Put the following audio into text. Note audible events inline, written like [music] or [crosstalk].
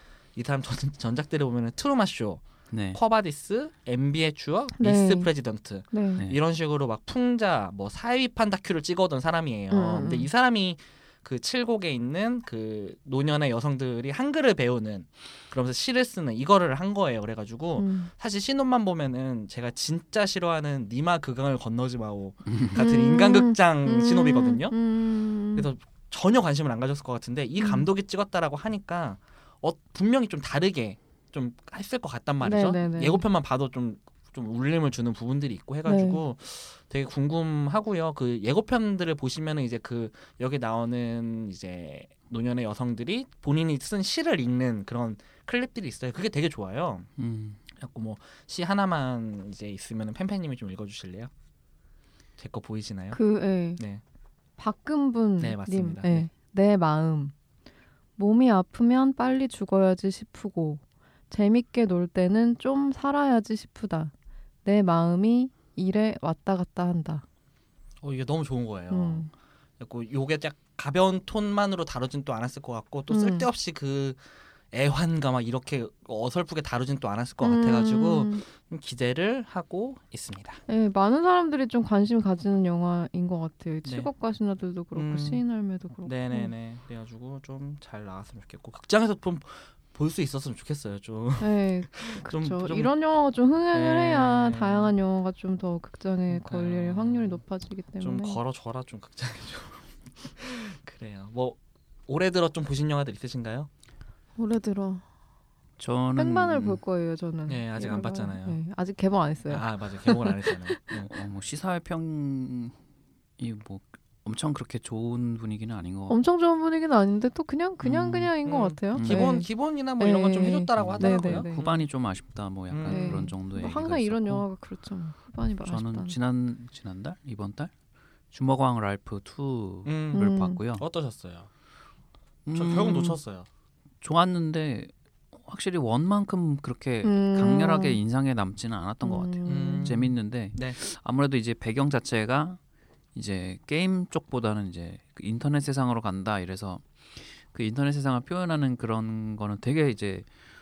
이 사람 전, 전작들을 보면은 트루마 쇼, 네. 커바디스, MB의 추억, 네. 미스 프레지던트 네. 네. 이런 식으로 막 풍자, 뭐 사회비판 다큐를 찍어오던 사람이에요. 음. 근데 이 사람이 그 칠곡에 있는 그 노년의 여성들이 한글을 배우는 그러면서 시를 쓰는 이거를 한 거예요. 그래가지고 음. 사실 신혼만 보면은 제가 진짜 싫어하는 니마 그강을 건너지 마오 같은 음. 인간극장 음. 신호비거든요. 음. 그래서 전혀 관심을 안 가졌을 것 같은데 이 음. 감독이 찍었다라고 하니까 어, 분명히 좀 다르게 좀 했을 것 같단 말이죠. 네네네. 예고편만 봐도 좀 좀 울림을 주는 부분들이 있고 해가지고 네. 되게 궁금하고요. 그 예고편들을 보시면은 이제 그 여기 나오는 이제 노년의 여성들이 본인이 쓴 시를 읽는 그런 클립들이 있어요. 그게 되게 좋아요. 음. 자꾸 뭐시 하나만 이제 있으면 팬팬님이 좀 읽어주실래요? 제 거 보이시나요? 그 예. 네. 박금분 네, 맞습니다. 님. 예. 내 마음. 몸이 아프면 빨리 죽어야지 싶고 재밌게 놀 때는 좀 살아야지 싶다. 내 마음이 일에 왔다 갔다 한다. 어 이게 너무 좋은 거예요. 음. 자꾸 요게 딱 가벼운 톤만으로 다루진 또 않았을 것 같고 또 음. 쓸데없이 그 애환과 막 이렇게 어설프게 다루진 또 않았을 것 음. 같아가지고 좀 기대를 하고 있습니다. 예, 많은 사람들이 좀 관심 가지는 영화인 것 같아요. 네. 칠곡 가시나들도 그렇고 음. 시인할매도 그렇고. 네네네. 그래가지고 좀 잘 나왔으면 좋겠고 극장에서 좀 볼 수 있었으면 좋겠어요. 좀 예, [laughs] 좀- 그렇죠. 좀- 이런 영화가 좀 흥행을 네. 해야 다양한 영화가 좀 더 극장에 그러니까요. 걸릴 확률이 높아지기 좀 때문에. 걸어줘라 좀 극장에 좀 [laughs] 그래요. 뭐 올해 들어 좀 보신 영화들 있으신가요? 오래 들어. 저는 백만을 볼 거예요 저는. 네, 아직 안 이거를. 봤잖아요. 네, 아직 개봉 안 했어요. 아 맞아 개봉을 안 [laughs] 했잖아요. 네. 어, 뭐 시사회평이 뭐 엄청 그렇게 좋은 분위기는 아닌 것 같고 엄청 좋은 분위기는 아닌데 또 그냥 그냥 어. 음, 그냥인 것 음. 같아요. 기본 네. 기본이나 뭐 이런 건 좀 네. 해줬다라고 음. 하더라고요. 네. 후반이 좀 아쉽다 뭐 약간 음. 그런 네. 정도의 뭐 얘기가 항상 이런 있었고. 영화가 그렇죠. 뭐. 후반이 많아 저는 싶다는. 지난 지난달 이번 달 주먹왕 랄프 2를 음. 음. 봤고요. 어떠셨어요? 음, 저 결국 놓쳤어요. 좋았는데 확실히 원만큼 그렇게 음. 강렬하게 인상에 남지는 않았던 것 같아요. 음. 재밌는데 네. 아무래도 이제 배경 자체가 이제 게임 쪽보다는 이제 그 인터넷 세상으로 간다 이래서 그 인터넷 세상을 표현하는 그런 거는 되게 이제